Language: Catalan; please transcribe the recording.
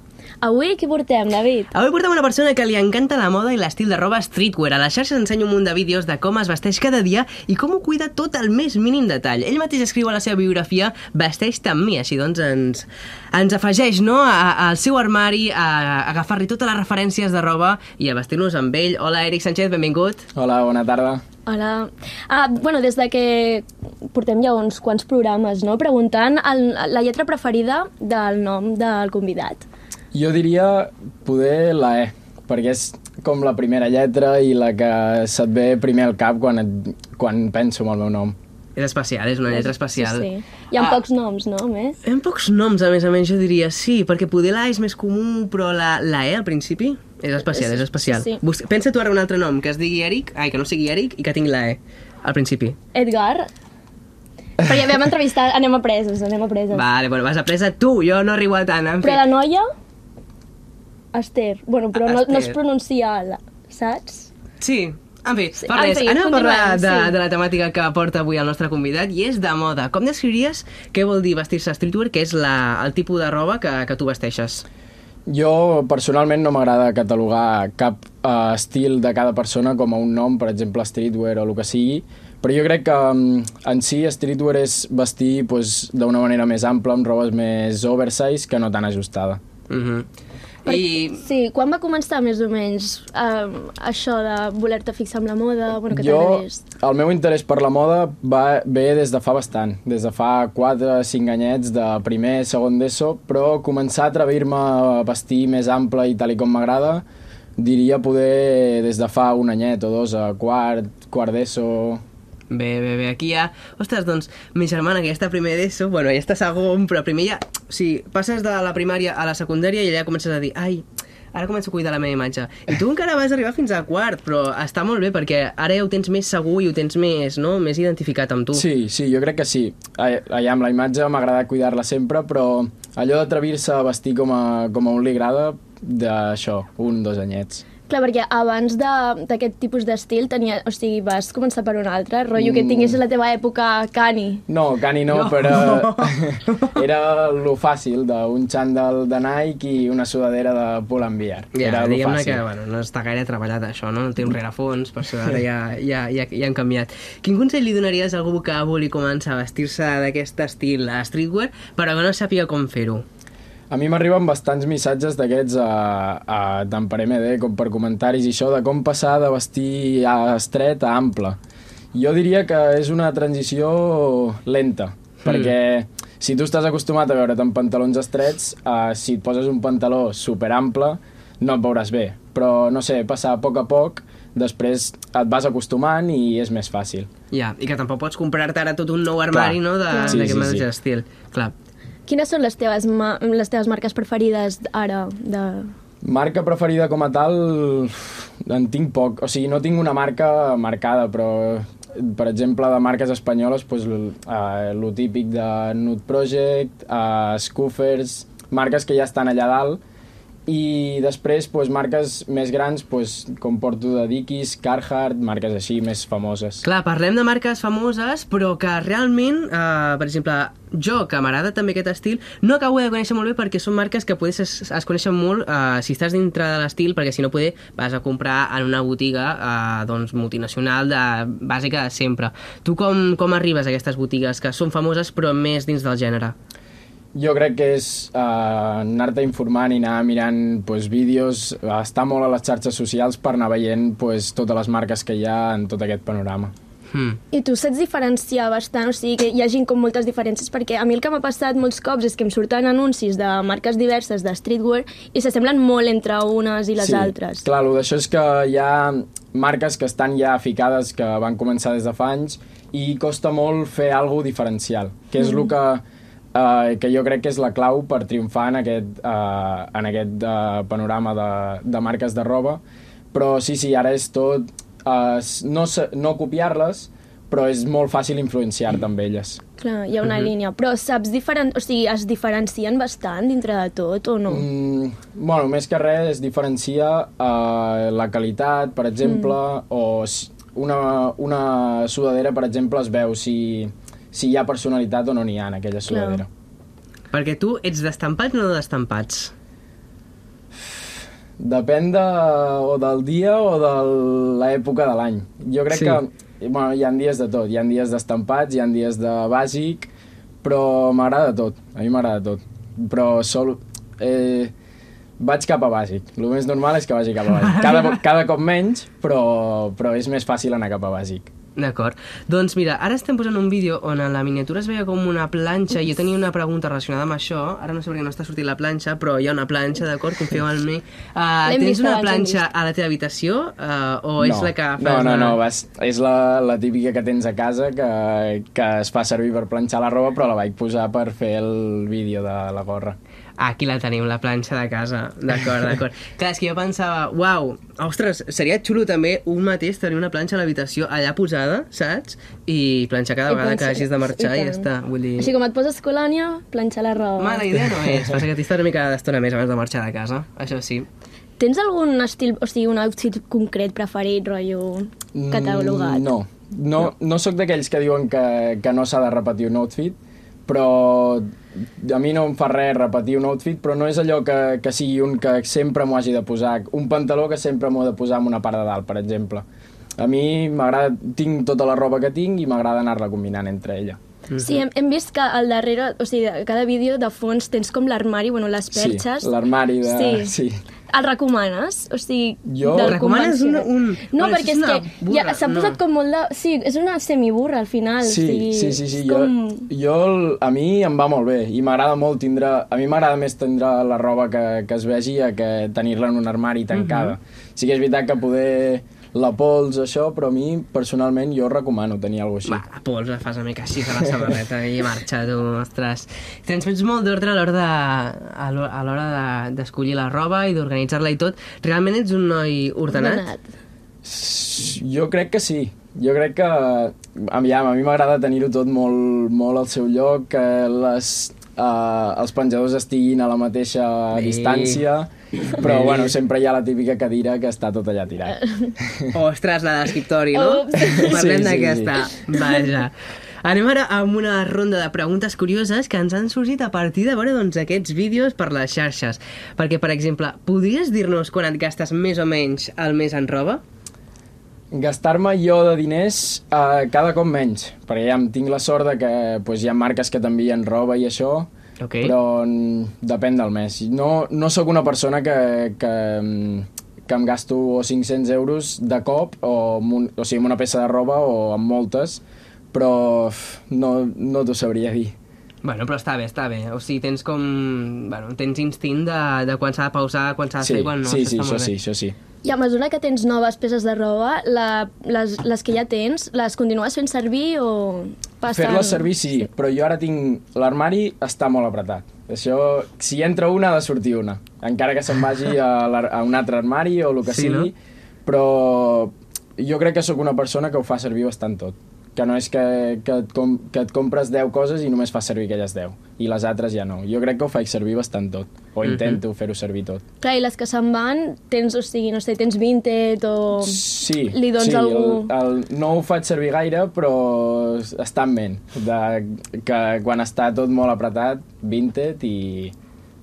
Avui què portem, David? Avui portem una persona que li encanta la moda i l'estil de roba streetwear. A les xarxes ensenya un munt de vídeos de com es vesteix cada dia i com ho cuida tot al més mínim detall. Ell mateix escriu a la seva biografia Vesteix amb mi, així doncs ens, ens afegeix no, a, al seu armari a, a agafar-li totes les referències de roba i a vestir-nos amb ell. Hola, Eric Sánchez, benvingut. Hola, bona tarda. Hola. Ah, bueno, des de que portem ja uns quants programes, no?, preguntant el, la lletra preferida del nom del convidat. Jo diria poder la E, perquè és com la primera lletra i la que se't ve primer al cap quan, et, quan penso en el meu nom. És especial, és una lletra especial. Sí, sí. Hi ha ah. pocs noms, no, a més? Hi ha pocs noms, a més a més, jo diria sí, perquè poder la A és més comú, però la, la E al principi és especial, és especial. Sí. Bus Pensa tu ara un altre nom, que es digui Eric, ai, que no sigui Eric i que tingui la E al principi. Edgar? Però ja vam entrevistar, anem a preses, anem a preses. Vale, bueno, vas a presa tu, jo no arribo a tant, en fi. Però la noia? Esther. Bueno, però no, no es Esther. pronuncia la, saps? Sí, en fi, Sí, per en res, fi, anem a parlar continuem, de, sí. de la temàtica que porta avui el nostre convidat i és de moda. Com descriuries què vol dir vestir-se streetwear, que és la, el tipus de roba que, que tu vesteixes? Jo personalment no m'agrada catalogar cap eh, estil de cada persona com a un nom, per exemple streetwear o el que sigui, però jo crec que mm, en si streetwear és vestir pues, d'una manera més ampla, amb robes més oversize que no tan ajustada. Mhm. I Sí, quan va començar més o menys um, això de voler-te fixar amb la moda? Bueno, que jo, t'agradés? el meu interès per la moda va ve des de fa bastant, des de fa 4 5 anyets de primer, segon d'ESO, però començar a atrevir-me a vestir més ample i tal i com m'agrada, diria poder des de fa un anyet o dos a quart, quart d'ESO... Bé, bé, bé, aquí hi ha... Ostres, doncs, mi germana, que ja està primer d'ESO, bueno, ja està segon, però primer ja... O sigui, passes de la primària a la secundària i allà comences a dir, ai, ara començo a cuidar la meva imatge. I tu encara vas arribar fins a quart, però està molt bé, perquè ara ja ho tens més segur i ho tens més, no?, més identificat amb tu. Sí, sí, jo crec que sí. Ai- Allà amb la imatge m'agrada cuidar-la sempre, però allò d'atrevir-se a vestir com a, com a un li agrada, d'això, un, dos anyets. Clar, perquè abans de- d'aquest tipus d'estil tenia... O sigui, vas començar per un altre, rotllo mm. que tinguis la teva època cani. No, cani no, No. no. però era lo fàcil d'un xandall de Nike i una sudadera de Pull&Bear. Ja, era lo diguem-ne fàcil. Mm. que bueno, no està gaire treballat això, no? No té un rerefons, per això ara ja, ja, ja, ja han canviat. Quin consell li donaries a algú que vulgui començar a vestir-se d'aquest estil a streetwear, però que no sàpiga com fer-ho? A mi m'arriben bastants missatges d'aquests a, a, tant per MD com per comentaris i això de com passar de vestir a estret a ample. Jo diria que és una transició lenta, perquè si tu estàs acostumat a veure't en pantalons estrets, eh, si et poses un pantaló superample, no et veuràs bé. Però, no sé, passar a poc a poc, després et vas acostumant i és més fàcil. Ja, i que tampoc pots comprar-te ara tot un nou armari, Clar. no?, de- Sí, d'aquest sí, mateix sí. estil. Clar. Quines són les teves, ma les teves marques preferides ara? De... Marca preferida com a tal, en tinc poc. O sigui, no tinc una marca marcada, però, per exemple, de marques espanyoles, doncs, l- eh, lo típic de Nude Project, eh, Scoofers, marques que ja estan allà dalt, i després doncs, marques més grans, doncs, com porto de Dickies, Carhartt, marques així més famoses. Clar, parlem de marques famoses, però que realment, eh, per exemple, jo, que m'agrada també aquest estil, no acabo de conèixer molt bé perquè són marques que poder es, es coneixen molt eh, si estàs dintre de l'estil, perquè si no poder vas a comprar en una botiga eh, doncs, multinacional de, bàsica de sempre. Tu com, com arribes a aquestes botigues que són famoses però més dins del gènere? Jo crec que és eh, anar-te informant i anar mirant pues, vídeos, estar molt a les xarxes socials per anar veient pues, totes les marques que hi ha en tot aquest panorama. Hmm. I tu saps diferenciar bastant, o sigui que hi hagin com moltes diferències, perquè a mi el que m'ha passat molts cops és que em surten anuncis de marques diverses de streetwear i s'assemblen molt entre unes i les altres. Clar, el d'això és que hi ha marques que estan ja ficades, que van començar des de fa anys, i costa molt fer alguna diferencial, que és Mm. el que, eh, que jo crec que és la clau per triomfar en aquest, eh, en aquest eh, panorama de, de marques de roba. Però sí, sí, ara és tot... Eh, s- no se- no copiar-les, però és molt fàcil influenciar-te amb elles. Clar, hi ha Mhm. una línia. Però saps diferen... O sigui, es diferencien bastant dintre de tot o no? Mm, bueno, més que res es diferencia eh, la qualitat, per exemple, mm. o s- una, una sudadera, per exemple, es veu si, si hi ha personalitat o no n'hi ha en aquella Clar. sudadera. Perquè tu ets d'estampats o no d'estampats? Depèn de, o del dia o de l'època de l'any. Jo crec Sí. sí. que bueno, hi ha dies de tot. Hi ha dies d'estampats, hi ha dies de bàsic, però m'agrada tot. A mi m'agrada tot. Però sol... Eh, vaig cap a bàsic. El més normal és que vagi cap a bàsic. Cada, vo- cada cop menys, però, però és més fàcil anar cap a bàsic. D'acord. Doncs mira, ara estem posant un vídeo on a la miniatura es veia com una planxa i jo tenia una pregunta relacionada amb això. Ara no sé per què no està sortint la planxa, però hi ha una planxa, d'acord? Confieu en mi. Uh, L'hem tens vist una abans, l'hem planxa a la teva habitació uh, o és la que fas? No, no, de- no, vas, és la, la típica que tens a casa que, que es fa servir per planxar la roba, però la vaig posar per fer el vídeo de la gorra. Aquí la tenim, la planxa de casa. D'acord, d'acord. Clar, és que jo pensava, uau, ostres, seria xulo també un mateix tenir una planxa a l'habitació allà posada, saps? I planxar I cada vegada Ah, que planxar. hagis de marxar I i, ja tant. està. Vull dir... Així com et poses colònia, planxar la roba. Mala idea no és, passa que t'hi estàs una mica d'estona més abans de marxar de casa, això sí. Tens algun estil, o sigui, un outfit concret preferit, rotllo catalogat? Mm, No, no, no. no sóc d'aquells que diuen que, que no s'ha de repetir un outfit, però a mi no em fa res repetir un outfit, però no és allò que, que sigui un que sempre m'ho hagi de posar, un pantaló que sempre m'ho he de posar en una part de dalt, per exemple. A mi m'agrada, tinc tota la roba que tinc i m'agrada anar-la combinant entre ella. Sí, hem, hem vist que al darrere, o sigui, de cada vídeo de fons tens com l'armari, bueno, les perxes. Sí, l'armari de... Sí. sí. El recomanes? O sigui, Jo- del Recomanes un- convencional. un- No, bueno, perquè és, això és una que ja burra, s'ha no. posat com molt de... Sí, és una semiburra al final. o Sí, sigui, sí, sí, sí. és Jo, Com... jo, el- a mi em va molt bé i m'agrada molt tindre... A mi m'agrada més tindre la roba que, que es vegi a que tenir-la en un armari tancada. Sí que és veritat que poder la pols, això, però a mi, personalment, jo recomano tenir Va, alguna cosa així. la pols la fas una mica així de la samarreta i marxa, tu, ostres. Transmets molt d'ordre a l'hora de- a l'ho- a l'hora de- d'escollir de, la roba i d'organitzar-la i tot. Realment ets un noi ordenat? S- Jo crec que sí. Jo crec que... Aviam, a mi m'agrada tenir-ho tot molt, molt al seu lloc, que les, eh, els penjadors estiguin a la mateixa Bé. distància, però Bé. bueno, sempre hi ha la típica cadira que està tot allà tirat. Ostres, la d'escriptori, no? Ups. Parlem Sí, sí, d'aquesta. Vaja. Anem ara amb una ronda de preguntes curioses que ens han sorgit a partir de veure doncs, aquests vídeos per les xarxes. Perquè, per exemple, podries dir-nos quan et gastes més o menys al mes en roba? gastar-me jo de diners eh, cada cop menys, perquè ja em tinc la sort de que pues, hi ha marques que t'envien roba i això, Ok. però mm, depèn del mes. No, no sóc una persona que, que, mm, que em gasto o 500 euros de cop, o, amb un, o sigui, amb una peça de roba o amb moltes, però f, no, no t'ho sabria dir. Bueno, però està bé, està bé. O sigui, tens com... Bueno, tens instint de, de quan s'ha de pausar, quan s'ha de fer, i quan no. sí, sí, està això molt bé. sí, això sí. I a mesura que tens noves peces de roba, la, les, les que ja tens, les continues fent servir o passen... Fer-les servir sí, però jo ara tinc... L'armari està molt apretat. Això, si hi entra una, ha de sortir una. Encara que se'n vagi a, l'ar- a un altre armari o el que Sí, sí, sigui. No? Però jo crec que sóc una persona que ho fa servir bastant tot. Que no és que, que, et com, que et compres 10 coses i només fas servir aquelles 10. I les altres ja no. Jo crec que ho faig servir bastant tot. O intento fer-ho servir tot. Clar, i les que se'n van, tens, o sigui, no sé, tens Vinted o... Sí, Li dones sí algú- el, el, no ho faig servir gaire, però està en ment, de, que quan està tot molt apretat, vinted i,